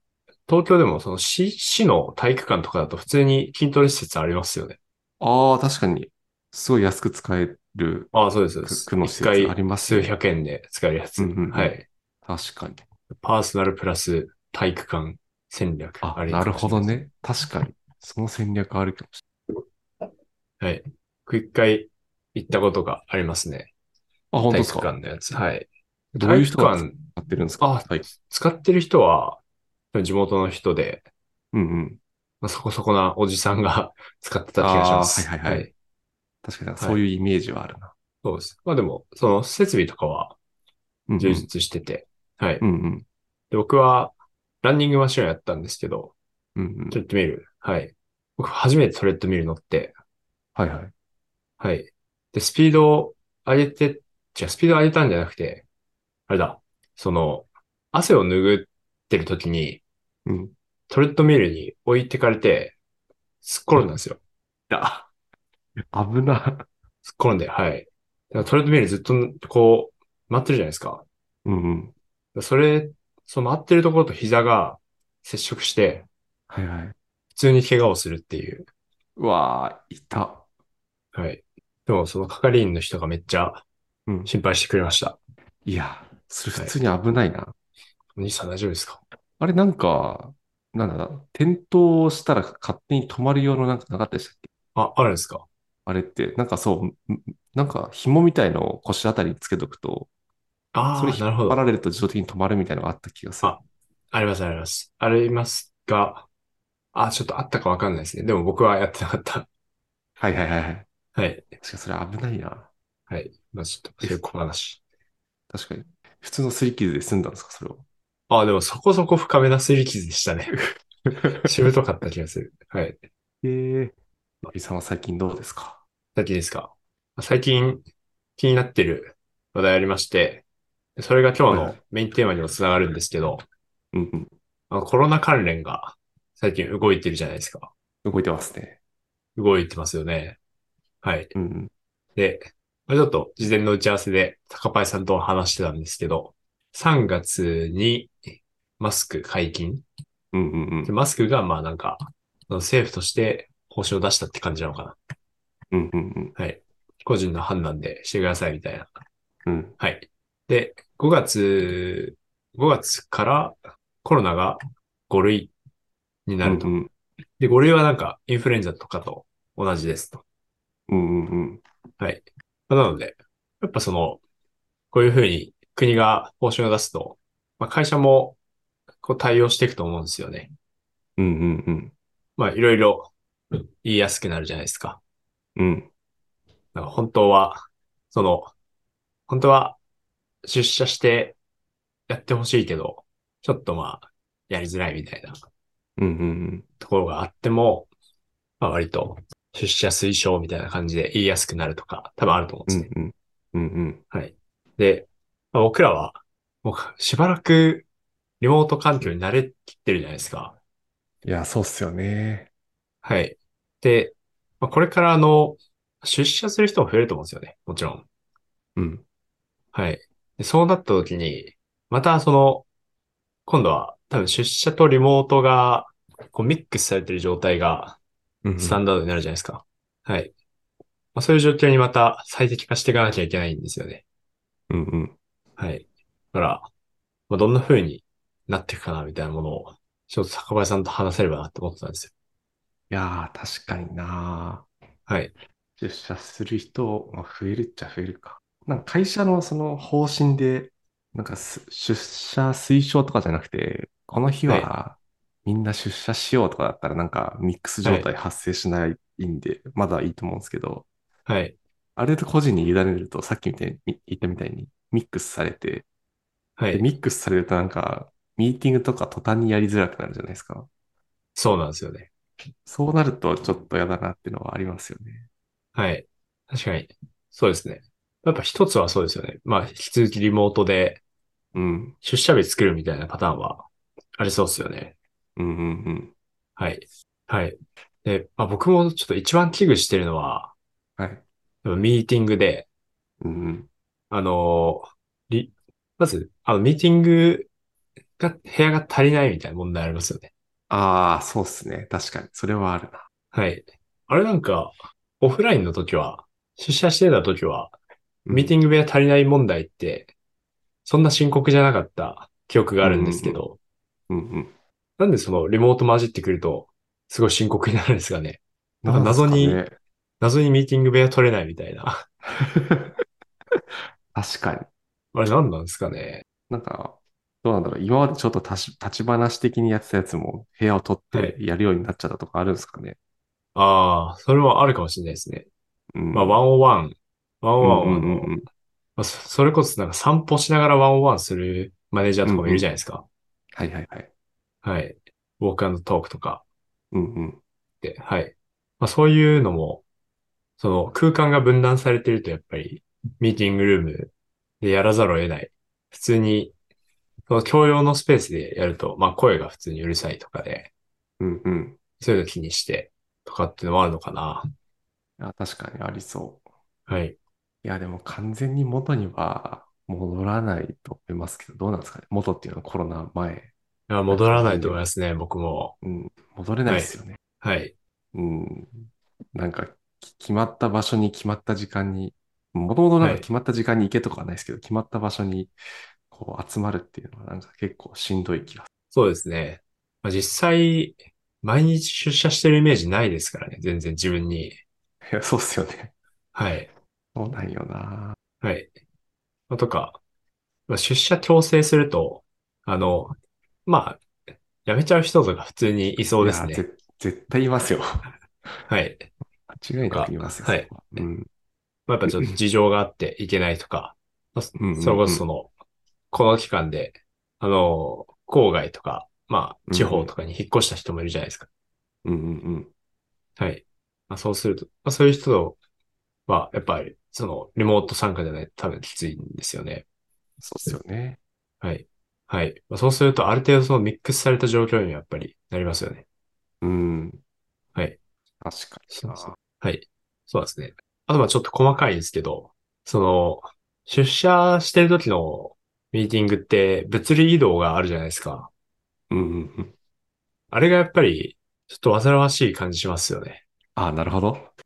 東京でもその市、市の体育館とかだと普通に筋トレ施設ありますよね。ああ、確かに。すごい安く使える。ああ、そうです、そうです。区区の施設一回ありますよ数ね百円で使えるやつ。うんうんうんはい。確かに。パーソナルプラス体育館戦略あ、りなるほどかもしれね。確かに。その戦略あるかもしないです。はい。僕一回行ったことがありますね。れない。あ、本当体です育か。館のやつ。はい。どういう人が体使育館ってるんですかあ、はい。使ってる人は地元の人で、うんうん。まあ、そこそこなおじさんが 使ってた気がします。あーはいはいはい確かになんかそういうイメージはあるな。そうです。まあでも、その設備とかはうんうん充実してて、はい。うんうん。で、僕はランニングマシンをやったんですけど、うんうんトレッドミル、はい。僕初めてトレッドミル乗って、はいはい。はい。で、スピードを上げて、じゃスピードを上げたんじゃなくて、あれだ、その、汗を拭ってる時に、うん。トレッドミルに置いてかれて、すっ転んだんですよ。あ、危な。すっ転んで、はい。だからトレッドミルずっとこう、待ってるじゃないですか。うんうん。それ、その待ってるところと膝が接触して、はいはい。普通に怪我をするっていう。うわー、いた。はい。でも、その係員の人がめっちゃうん。心配してくれました。いや、それ普通に危ないな。お兄さん大丈夫ですかあれなんか、なんだ、転倒したら勝手に止まる用のなんかなかったでしたっけあ、あるんですかあれって、なんかそう、んなんか紐みたいのを腰あたりにつけとくと、あそれあ、引なるほっ張ど。られると自動的に止まるみたいなのがあった気がするあ。あります、あります。ありますが、あ、ちょっとあったかわかんないですね。でも僕はやってなかった。 はいはいはいはい。はい。確かにそれ危ないな。はい。まあちょっと、そういう小話。確かに。普通の擦り傷で済んだんですか、それは。あ、でもそこそこ深めなすり傷でしたね。 しぶとかった気がする。はい。ええ。マリさんは最近どうですか最近ですか最近気になってる話題ありまして、それが今日はいはのメインテーマにもつながるんですけど、うんうん。あのコロナ関連が最近動いてるじゃないですか。動いてますね。動いてますよね。はい。うんうん。で、まあちょっと事前の打ち合わせで高パイさんと話してたんですけど、3月にマスク解禁。うんうんうんで。マスクがまあなんか、あの政府として方針を出したって感じなのかな。うんうん個人の判断でしてくださいみたいな。うん。うん。はい。で、5月、5月からコロナが5類になると。うんうんで、5類はなんかインフルエンザとかと同じですと。うんうんうん。はい。まあなので、やっぱその、こういうふうに国が方針を出すと、まあ、会社もこう対応していくと思うんですよね。うんうんうん。まあいろいろ言いやすくなるじゃないですか。うん。なんか本当は、その、本当は出社してやってほしいけど、ちょっとまあやりづらいみたいなうんうんところがあっても、まあ割と出社推奨みたいな感じで言いやすくなるとか多分あると思うんでうすねん。うん。うんうん。で、まあ僕らは、もうしばらくリモート環境に慣れきってるじゃないですか。いや、そうっすよね。はい。で、まあ、これからあの、出社する人も増えると思うんですよね。もちろん。うん。はい。でそうなった時に、またその、今度は多分出社とリモートが、こうミックスされてる状態がうんうんスタンダードになるじゃないですか。はい。まあ、そういう状況にまた最適化していかなきゃいけないんですよね。うんうん。はい。だから、まあ、どんな風になっていくかな、みたいなものを、ちょっと坂林さんと話せればなって思ってたんですよ。いやー、確かになはい。出社する人、まあ、増えるっちゃ増えるか。なんか会社のその方針で、なんかす出社推奨とかじゃなくて、この日はみんな出社しようとかだったら、なんかミックス状態発生しないんで、まだいいと思うんですけど、はい。ある程度個人に委ねると、さっきみたいに言ったみたいにミックスされて、はでい。ミックスされるとなんか、ミーティングとか途端にやりづらくなるじゃないですか。そうなんですよね。そうなるとちょっと嫌だなっていうのはありますよね。はい。確かに。そうですね。やっぱ一つはそうですよね。まあ、引き続きリモートでうん。出社日作るみたいなパターンはありそうですよね。うんうんうん。はい。はい。で、まあ僕もちょっと一番危惧してるのは、はやい。っぱミーティングで、うんうん。あのー、り、まず、あの、ミーティングが、部屋が足りないみたいな問題ありますよね。ああ、そうっすね。確かに。それはあるな。はい。あれなんか、オフラインの時は、出社してた時は、うんミーティング部屋足りない問題って、そんな深刻じゃなかった記憶があるんですけど、うんうん。なんでそのリモート混じってくると、すごい深刻になるんですかね。なんか謎になんす謎にミーティング部屋取れないみたいな。 かね確かに。あれ何なんですかね。なんか、どうなんだろう。今までちょっとたし立ち話的にやってたやつも、部屋を取ってやるようになっちゃったとかあるんですかね。ああ、それはあるかもしれないですね。うん。まあ、101、101をうんあうのんうんうんまあ、そそれこそなんか散歩しながらワンオンワンするマネージャーとかもいるじゃないですか。はいはいはい。はい。ウォークトークとかうんうん。で、はい。まあ、そういうのも、その空間が分断されてるとやっぱりミーティングルームでやらざるを得ない。普通に、その共用のスペースでやると、まあ声が普通にうるさいとかで、うんうん。そういうの気にしてとかっていうのもあるのかな。あ、確かにありそう。はい。いや、でも完全に元には戻らないと思いますけど、どうなんですかね。元っていうのはコロナ前。いや戻らないと思いますね、僕も。うん。戻れないですよね。はい。うん、なんかき決まった場所に決まった時間に、もともとなんはかい決まった時間に行けとかはないですけど、決まった場所にここう集まるっていうのはなんか結構しんどい気がすそうですね。まあ、実際、毎日出社してるイメージないですからね。全然自分に。る。いや、そうっすよね。はい。そうなんよな。はい。まあとか、まあ、出社強制すると、あの、まあ、辞めちゃう人とか普通にいそうですいやね。ぜ絶対いますよ。はい。間違いなくいますよ。はいそこうん。まあ、やっぱち ょっと事情があっていけないとか、まあそうんうんうんそれこそその、この期間で、あの、郊外とか、まあ、地方とかに引っ越した人もいるじゃないですか。うんうんうん。はい。まあ、そうすると、まあ、そういう人は、やっぱり、その、リモート参加じゃないと多分きついんですよね。そうっすよね。はい。はい。まあ、そうすると、ある程度そのミックスされた状況にはやっぱりなりますよね。うん。はい。確かにな。そうはい。そうですね。あとはちょっと細かいんですけど、その、出社してる時のミーティングって物理移動があるじゃないですか。うんうんうん。あれがやっぱり、ちょっと煩わしい感じしますよね。ああ、なるほど。